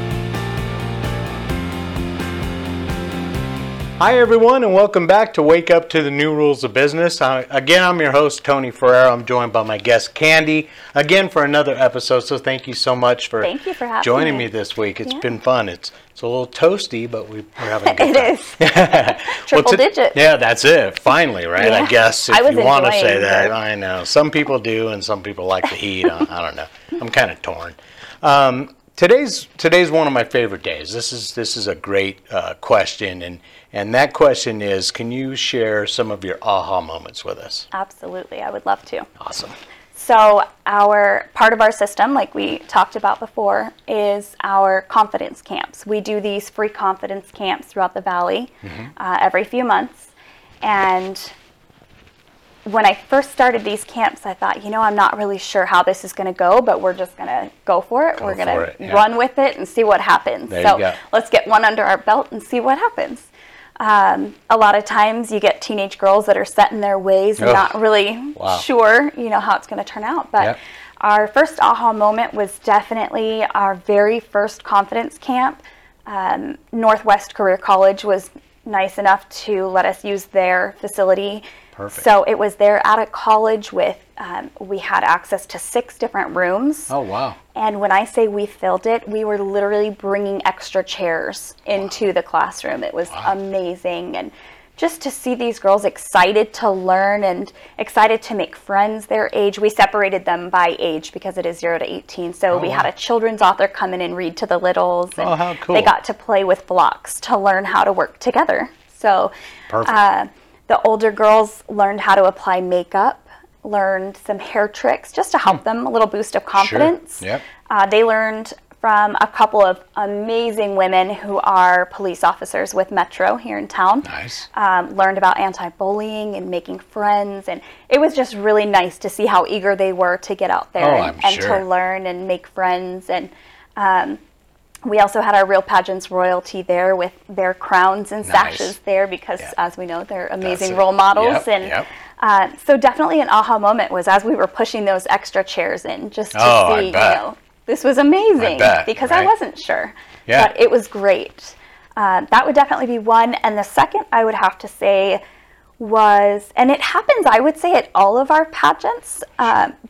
Hi, everyone, and welcome back to Wake Up to the New Rules of Business. Uh, again, I'm your host, Tony Ferriera. I'm joined by my guest, Candy, again for another episode. So, thank you so much for, Thank you for joining me. me this week. It's Yeah. been fun. It's it's a little toasty, but we, we're having a good It time. is. Well, Triple to- digits. Yeah, that's it. Finally, right? I guess if I you want to say that, it. I know some people do, and some people like the heat. I, I don't know. I'm kind of torn. Um, today's today's one of my favorite days. This is this is a great uh, question, and and that question is, can you share some of your aha moments with us? Absolutely, I would love to. Awesome. So, our part of our system, like we talked about before, is our confidence camps. We do these free confidence camps throughout the valley uh, every few months. And when I first started these camps, I thought, you know, I'm not really sure how this is going to go, but we're just going to go for it. Go we're going to yeah. run with it and see what happens. There you so, go. let's get one under our belt and see what happens. Um, a lot of times you get teenage girls that are set in their ways and Ugh. not really Wow. sure, you know, how it's going to turn out. But Yep. our first aha moment was definitely our very first confidence camp. Um, Northwest Career College was nice enough to let us use their facility. Perfect. So it was there at a college with, um, we had access to six different rooms. Oh wow. And when I say we filled it, we were literally bringing extra chairs into the classroom. It was amazing. And just to see these girls excited to learn and excited to make friends their age. We separated them by age because it is 0 to 18. So we had a children's author come in and read to the littles. And Oh, how cool. They got to play with blocks to learn how to work together. So Perfect. uh, the older girls learned how to apply makeup, learned some hair tricks just to help them, a little boost of confidence. Yep. Uh, they learned from a couple of amazing women who are police officers with Metro here in town. Nice. Um, learned about anti-bullying and making friends, and it was just really nice to see how eager they were to get out there Oh, and, and sure. to learn and make friends. And um, we also had our real pageants royalty there with their crowns and Nice. sashes there because, as we know, they're amazing role models. Yep, and yep. uh, so definitely an aha moment was as we were pushing those extra chairs in, just to Oh, I see, you know, this was amazing bet, because right? I wasn't sure, Yeah. but it was great. Uh, that would definitely be one, and the second I would have to say was, and it happens, I would say, at all of our pageants. Um,